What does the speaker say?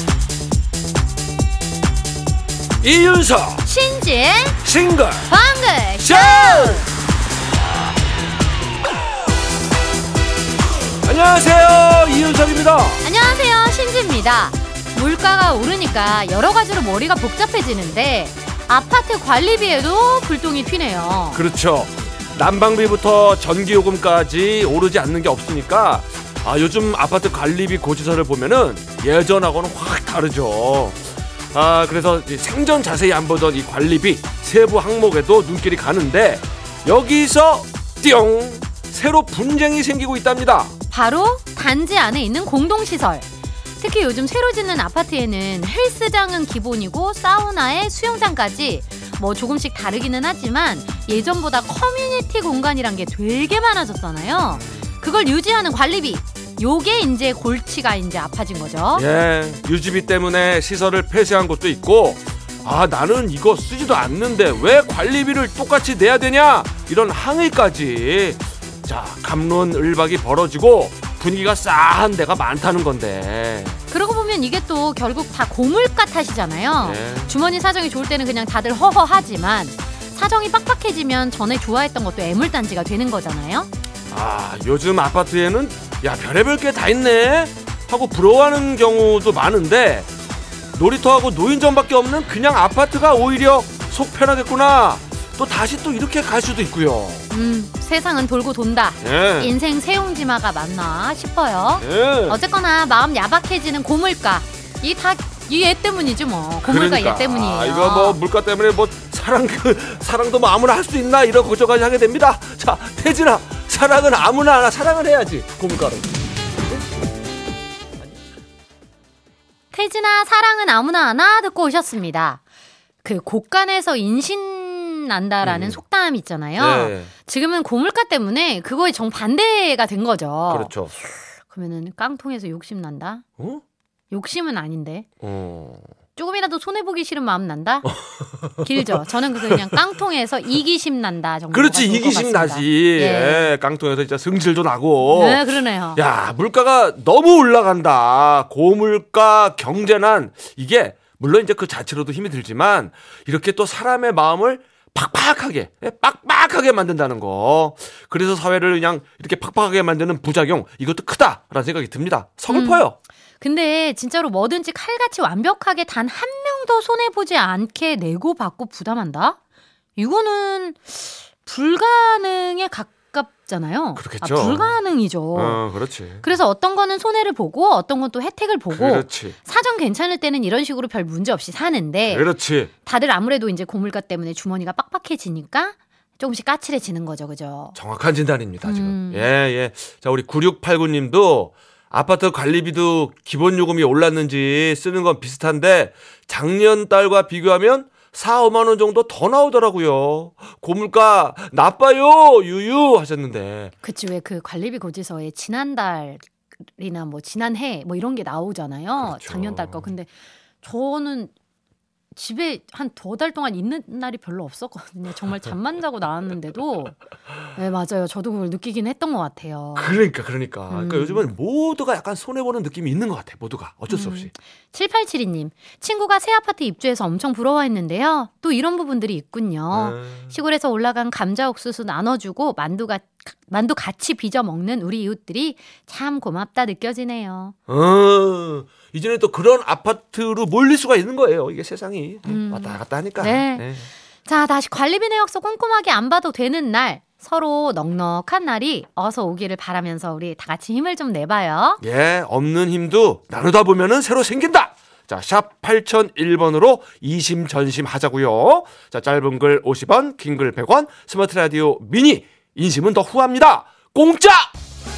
이윤석 신지의 싱글 방글 쇼 안녕하세요 이윤석입니다 안녕하세요 신지입니다 물가가 오르니까 여러 가지로 머리가 복잡해지는데 아파트 관리비에도 불똥이 튀네요 그렇죠 난방비부터 전기요금까지 오르지 않는 게 없으니까 아 요즘 아파트 관리비 고지서를 보면은 예전하고는 확 다르죠 아 그래서 이 생전 자세히 안 보던 이 관리비 세부 항목에도 눈길이 가는데 여기서 띵 새로 분쟁이 생기고 있답니다 바로 단지 안에 있는 공동시설 특히 요즘 새로 짓는 아파트에는 헬스장은 기본이고 사우나에 수영장까지 뭐 조금씩 다르기는 하지만 예전보다 커뮤니티 공간이란 게 되게 많아졌잖아요 그걸 유지하는 관리비 요게 이제 골치가 이제 아파진 거죠 예, 유지비 때문에 시설을 폐쇄한 곳도 있고, 아, 나는 이거 쓰지도 않는데 왜 관리비를 똑같이 내야 되냐? 이런 항의까지. 자, 감론 을박이 벌어지고 분위기가 싸한 데가 많다는 건데. 그러고 보면 이게 또 결국 다 고물가 탓이잖아요. 네. 주머니 사정이 좋을 때는 그냥 다들 허허하지만 사정이 빡빡해지면 전에 좋아했던 것도 애물단지가 되는 거잖아요. 아, 요즘 아파트에는 야, 별의별 게 다 있네. 하고 부러워하는 경우도 많은데 놀이터하고 노인전밖에 없는 그냥 아파트가 오히려 속 편하겠구나. 또 다시 또 이렇게 갈 수도 있고요. 음, 세상은 돌고 돈다. 예. 인생 세옹지마가 맞나 싶어요. 예. 어쨌거나 마음 야박해지는 고물가 이 다 이 얘 때문이지 뭐. 고물가 그러니까. 얘 때문이에요. 아, 이거 뭐 물가 때문에 뭐 사랑 그 사랑도 뭐 아무나 할 수 있나 이런 걱정까지 하게 됩니다. 자 태진아 사랑은 아무나 하나 사랑을 해야지 고물가로. 태진아 사랑은 아무나 하나 듣고 오셨습니다. 그 곡간에서 인신 난다라는 음. 속담 있잖아요. 네, 지금은 고물가 때문에 그거에 정반대가 된 거죠. 그렇죠. 러면은 깡통에서 욕심 난다? 어? 욕심은 아닌데. 어. 조금이라도 손해보기 싫은 마음 난다? 길죠. 저는 그거 그냥 깡통에서 이기심 난다 정도. 그렇지 이기심 나지. 예. 깡통에서 진짜 승질도 나고. 네, 그러네요. 야 물가가 너무 올라간다. 고물가 경제난 이게 물론 이제 그 자체로도 힘이 들지만 이렇게 또 사람의 마음을 팍팍하게 예, 빡빡하게 만든다는 거. 그래서 사회를 그냥 이렇게 팍팍하게 만드는 부작용 이것도 크다라는 생각이 듭니다. 서글퍼요. 근데 진짜로 뭐든지 칼같이 완벽하게 단 한 명도 손해보지 않게 내고 받고 부담한다? 이거는 불가능에 가깝잖아요. 그렇겠죠. 아, 불가능이죠. 어, 그렇지. 그래서 어떤 거는 손해를 보고 어떤 건 또 혜택을 보고 그렇지. 사정 괜찮을 때는 이런 식으로 별 문제 없이 사는데 그렇지. 다들 아무래도 이제 고물가 때문에 주머니가 빡빡해지니까 조금씩 까칠해지는 거죠, 그죠? 정확한 진단입니다, 지금. 음. 예, 예. 자, 우리 9689 님도 아파트 관리비도 기본 요금이 올랐는지 쓰는 건 비슷한데 작년 달과 비교하면 4, 5만 원 정도 더 나오더라고요. 고물가 나빠요. 유유 하셨는데. 그치 왜 그 관리비 고지서에 지난달이나 뭐 지난해 뭐 이런 게 나오잖아요. 그렇죠. 작년 달 거. 근데 저는 집에 한 두 달 동안 있는 날이 별로 없었거든요. 정말 잠만 자고 나왔는데도 네, 맞아요. 저도 그걸 느끼긴 했던 것 같아요. 그러니까 그러니까. 그러니까 음. 요즘은 모두가 약간 손해 보는 느낌이 있는 것 같아. 모두가. 어쩔 수 없이. 7872님, 친구가 새 아파트 입주해서 엄청 부러워했는데요. 또 이런 부분들이 있군요. 음. 시골에서 올라간 감자 옥수수 나눠주고 만두가 만두 같이 빚어 먹는 우리 이웃들이 참 고맙다 느껴지네요. 어, 이제는 또 그런 아파트로 몰릴 수가 있는 거예요. 이게 세상이 음. 왔다 갔다 하니까. 네. 네. 자, 다시 관리비 내역서 꼼꼼하게 안 봐도 되는 날. 서로 넉넉한 날이 어서 오기를 바라면서 우리 다 같이 힘을 좀 내봐요. 예, 없는 힘도 나누다 보면은 새로 생긴다. 자, 샵 8001번으로 이심전심 하자고요. 자, 짧은 글 50원, 긴 글 100원, 스마트 라디오 미니 인심은 더 후합니다. 공짜!